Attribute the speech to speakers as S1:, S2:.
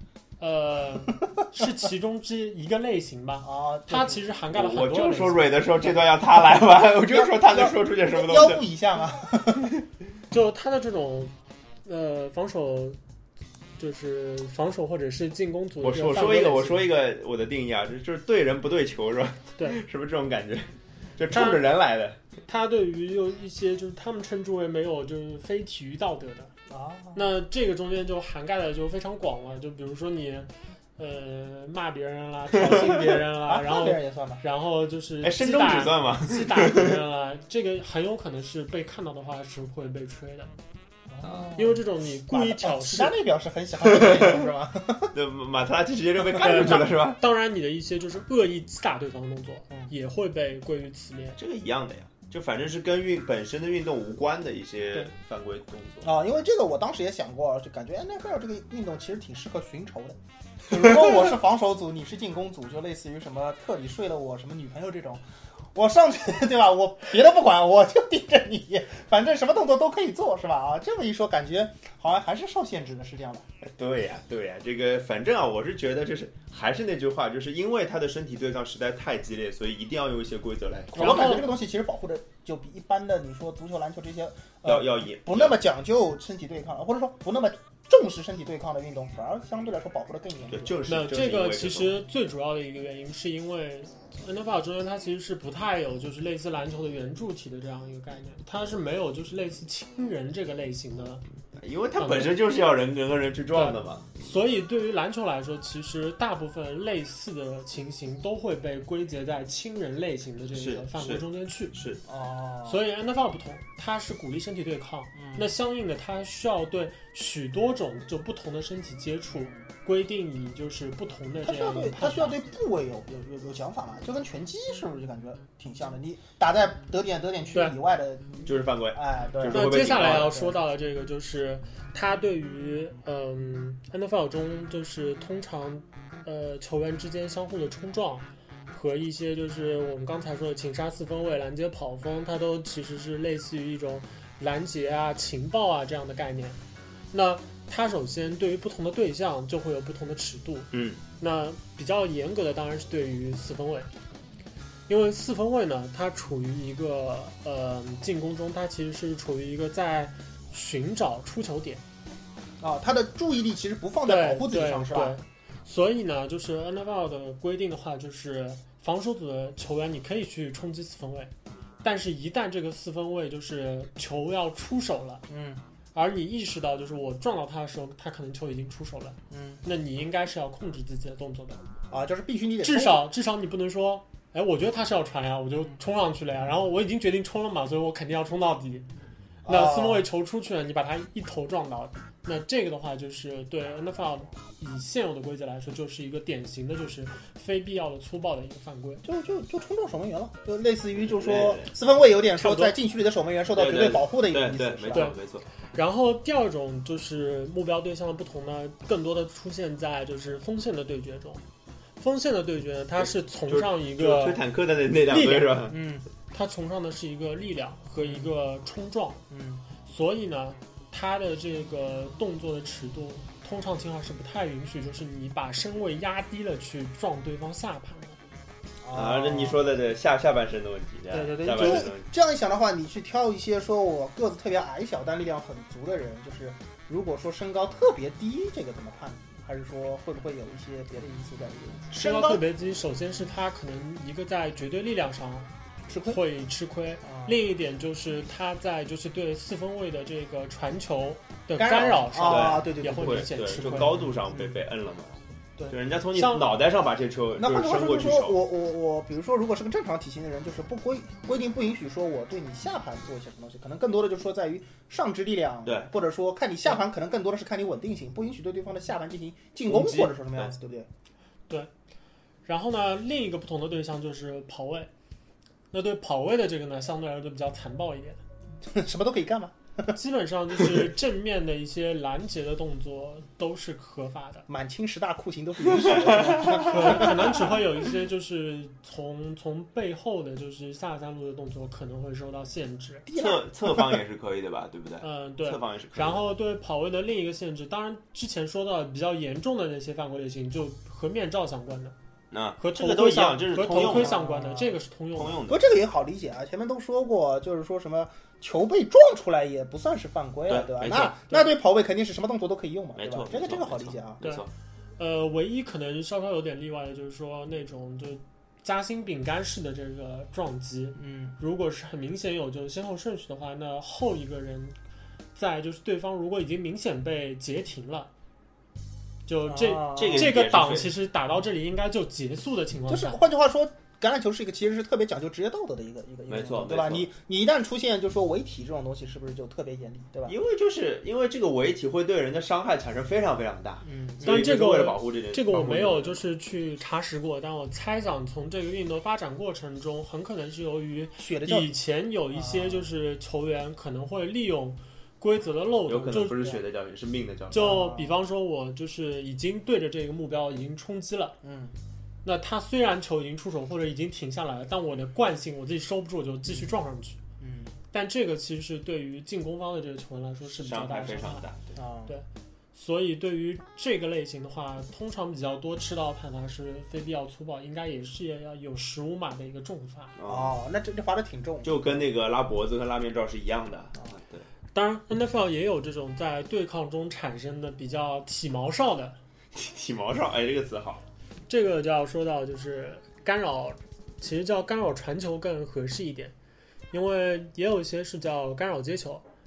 S1: 呃 是其中之一个类型吧。
S2: 啊，
S1: 它
S2: 对
S1: 其实涵盖了
S3: 我
S1: 很
S3: 我
S1: 多
S3: 就
S1: 类
S3: 是说
S1: 型，
S3: 蕊的时候，这段要他来吧，我就说他能说出点什么东
S2: 腰
S3: 西。
S2: 部以 下吗？
S1: 就它的这种呃防守，就是防守或者是进攻组
S3: 我
S1: 的这
S3: 说
S1: 种犯
S3: 我说
S1: 规
S3: 一
S1: 类
S3: 个，
S1: 型。
S3: 我说一个我的定义啊，就就是对人不对球是吧？
S1: 对，
S3: 是不是这种感觉？就冲着人来的，
S1: 他对于有一些就是他们称之为没有就是非体育道德的，
S2: 啊，
S1: 那这个中间就涵盖的就非常广了，就比如说你呃骂别人啦，挑衅别人啦，
S2: 啊，
S1: 然
S2: 那
S1: 后
S2: 别人也算吧。
S1: 然后就是
S3: 哎，伸
S1: 击
S3: 中指
S1: 打
S3: 算吗？
S1: 击打别人啊，这个很有可能是被看到的话是会被吹的，
S2: 哦
S1: 因为这种你故意挑
S2: 哦齐达
S1: 衅，
S2: 内表示很喜欢这个运动是吧？
S3: 对，马特拉蒂直接就被干出去了是吧？
S1: 当然你的一些就是恶意击打对方的动作
S2: 嗯
S1: 也会被归于此列。
S3: 这个一样的呀，就反正是跟运本身的运动无关的一些
S1: 对
S3: 犯规动作。
S2: 啊，因为这个我当时也想过，就感觉哎 NFL 这个运动其实挺适合寻仇的。就如果我是防守组，你是进攻组，就类似于什么特里睡了我什么女朋友这种，我上去 对吧？我别的不管，我就盯着你，反正什么动作都可以做是吧？啊，这么一说，感觉好像还是受限制的，是这样吧？
S3: 对呀，对呀，这个反正啊，我是觉得就是还是那句话，就是因为他的身体对抗实在太激烈，所以一定要用一些规则来控
S1: 然后
S3: 制
S2: 我感觉这个东西其实保护的就比一般的你说足球、篮球这些，
S3: 要
S2: 呃，
S3: 要赢，
S2: 不那么讲究身体对抗，或者说不那么重视身体对抗的运动，反而相对来说保护的更严
S3: 对，
S2: 格。
S3: 正是
S1: 那
S3: 正是
S1: 这
S3: 因为
S1: 个
S3: 这
S1: 其
S3: 种
S1: 实最主要的一个原因，是因为 NFL 中间它其实是不太有就是类似篮球的圆柱体的这样一个概念，它是没有就是类似亲人这个类型的，
S3: 因为它本身就是要人人跟人去撞的嘛。
S1: 所以对于篮球来说，其实大部分类似的情形都会被归结在亲人类型的这
S3: 是
S1: 个范围
S3: 是
S1: 中间去。
S3: 是，
S2: 哦，
S1: 所以 NFL 不同，它是鼓励身体对抗，
S2: 嗯
S1: 那相应的它需要对许多种就不同的身体接触规定你就是不同的
S2: 他
S1: 这
S2: 需要
S1: 样一个
S2: 对
S1: 判
S2: 他需要
S1: 罚
S2: 对部位有有有有想法嘛？就跟拳击是不是就感觉挺像的？你打在得点得点区
S1: 对
S2: 以外的，
S3: 就是犯规。
S2: 哎，对
S3: 就，是
S1: 那
S3: 会被
S1: 接下来
S3: 警告
S1: 要说到的这个就是，他对于嗯 NFL 中就是通常呃球员之间相互的冲撞和一些就是我们刚才说的擒杀四分卫、拦截跑锋，它都其实是类似于一种拦截啊、情报啊这样的概念。那它首先对于不同的对象就会有不同的尺度，
S3: 嗯，
S1: 那比较严格的当然是对于四分卫，因为四分卫呢，它处于一个呃进攻中，它其实是处于一个在寻找出球点，
S2: 啊，他的注意力其实不放在
S1: 对
S2: 保护自己上，
S1: 对
S2: 是吧？
S1: 对所以呢，就是 NFL 的规定的话，就是防守组的球员你可以去冲击四分卫，但是一旦这个四分卫就是球要出手了，
S2: 嗯
S1: 而你意识到就是我撞到他的时候，他可能球已经出手了，
S2: 嗯，
S1: 那你应该是要控制自己的动作的。
S2: 啊，就是必须你得
S1: 至少至少你不能说，哎，我觉得他是要传呀，我就冲上去了呀，然后我已经决定冲了嘛，所以我肯定要冲到底。那
S2: 啊
S1: 四分卫球出去了，你把他一头撞倒，那这个的话就是对 NFL 以现有的规则来说，就是一个典型的就是非必要的粗暴的一个犯规。
S2: 就就就冲撞守门员了，就类似于就说
S3: 对对
S2: 四分卫有点
S1: 差
S2: 说
S1: 不多
S2: 在禁区里的守门员受到绝
S3: 对对
S2: 对保护的
S3: 对
S2: 一个意
S3: 对，
S2: 思，是
S3: 没
S2: 吧？
S3: 错没错，
S1: 然后第二种就是目标对象的不同呢，更多的出现在就是锋线的对决中。锋线的对决呢，它是崇尚一
S3: 就是
S1: 个
S3: 推坦克的那那两
S1: 力
S3: 队
S1: 量
S3: 是吧？
S2: 嗯
S1: 它崇尚的是一个力量和一个冲撞。
S2: 嗯，
S1: 所以呢，他的这个动作的尺度，通常情况是不太允许，就是你把身位压低了去撞对方下盘的。
S3: 啊，这你
S2: 哦
S3: 说的这下下半身的问题，吧
S1: 对对对
S3: 下半
S2: 就
S3: 身
S2: 是
S3: 的问题。
S2: 这样一想的话，你去挑一些说我个子特别矮小但力量很足的人，就是如果说身高特别低，这个怎么判？还是说会不会有一些别的因素在里面？
S1: 身
S3: 身
S1: 高特
S3: 高
S1: 别低，首先是他可能一个在绝对力量上
S2: 吃亏
S1: 会吃亏。
S2: 啊。
S1: 另一点就是他在就是对四分卫的这个传球的
S2: 干
S1: 干
S2: 扰
S1: 扰上，
S2: 啊，对对
S1: 也
S2: 对
S1: 会
S3: 对
S1: 明显
S3: 对，
S1: 吃
S3: 就
S1: 亏
S3: 高度上被
S2: 嗯
S3: 被摁了嘛。
S2: 对
S3: 就人家从你
S1: 像
S3: 脑袋上把这球
S2: 那
S3: 就
S2: 换
S3: 是伸
S2: 句话说，
S3: 过
S2: 就是
S3: 去
S2: 说
S3: 手，
S2: 我我我，比如说，如果是个正常体型的人，就是不规规定不允许说我对你下盘做一些什么东西，可能更多的就是说在于上肢力量，
S3: 对，
S2: 或者说看你下盘，可能更多的是看你稳定性，不允许对对方的下盘进行进攻
S3: 攻击
S2: 或者说什么样子，对不对？
S1: 然后呢，另一个不同的对象就是跑位。那对跑位的这个呢，相对来说就比较残暴一点，
S2: 什么都可以干嘛，
S1: 基本上就是正面的一些拦截的动作都是合法的，
S2: 满清十大酷刑都是允许的。
S1: 可可能只会有一些就是从从背后的就是下三路的动作可能会受到限制。
S2: 低了，
S3: 侧侧方也是可以的吧，对不对？
S1: 嗯，对
S3: 侧。方也是可以的。
S1: 然后对跑位的另一个限制，当然之前说到比较严重的那些犯规类型，就和面罩相关的，
S3: 那
S1: 和
S3: 这
S1: 头
S3: 个都
S1: 盔
S3: 一样，
S1: 相
S3: 这是
S1: 和
S3: 通
S1: 头
S3: 用
S1: 盔
S3: 的，
S1: 相关的，
S2: 啊
S1: 这个是通用
S3: 通
S1: 的。
S3: 用
S2: 不
S3: 的。
S2: 过这个也好理解啊，前面都说过，就是说什么球被撞出来也不算是犯规啊，
S3: 对
S2: 对吧？
S3: 没错
S2: 那那对跑位肯定是什么动作都可以用嘛，
S3: 没
S2: 对
S3: 错
S2: 吧？这个
S3: 没错
S2: 这个好
S3: 没
S2: 理
S3: 错
S2: 解啊，
S3: 没错，
S1: 呃，唯一可能稍稍有点例外的就是说那种就夹心饼干式的这个撞击，
S2: 嗯，
S1: 如果是很明显有就是先后顺序的话，那后一个人在就是对方如果已经明显被截停了，就这、
S2: 啊
S3: 这个
S1: 这
S3: 也
S1: 个
S3: 是
S1: 档
S3: 对
S1: 其实打到这里应该就结束的情况
S2: 就是
S1: 下，
S2: 换句话说，橄榄球是一个其实是特别讲究职业道德的一个一个一个
S3: 没错
S2: 运动对吧？
S3: 没错
S2: 你你一旦出现就说违体这种东西，是不是就特别严厉，对吧？
S3: 因为就是因为这个围体会对人的伤害产生非常非常大，
S2: 嗯，
S1: 但
S3: 所
S1: 是
S3: 以
S1: 这
S3: 就是
S1: 个
S3: 为了保护这件
S1: 这个我没有就是是去查实过，但我猜想从这个运动发展过程中，很可能是由于
S2: 血的教育
S1: 以前有一
S3: 啊
S1: 些就是球员可能会利用规则的漏
S3: 有可
S1: 洞，
S3: 能
S1: 就
S3: 不是啊血的教训，是命的教训。
S1: 就比方说我就是已经对着这个目标已经冲击了，
S2: 嗯，
S1: 那他虽然球已经出手或者已经停下来了，但我的惯性我自己收不住，我就继续撞上去。
S2: 嗯
S1: 但这个其实是对于进攻方的这个球员来说是比较
S3: 伤
S1: 大
S3: 害
S1: 的
S3: 非
S1: 伤
S3: 常
S1: 害。
S3: 大，
S2: 啊，
S1: 对所以对于这个类型的话，通常比较多吃到判罚是非必要粗暴，应该也是要有十五码的一个重罚。
S3: 对啊，
S2: 哦，那这这罚的挺重，
S3: 就跟那个拉脖子跟拉面罩是一样
S1: 啊
S3: 的。对，
S1: 当然，NFL 也有这种在对抗中产生的比较体毛哨的，
S3: 体毛上，哎，这个词好。
S1: 这个就要说到就是干扰，其实叫干扰传球更合适一点，因为也有一些是叫干扰接球，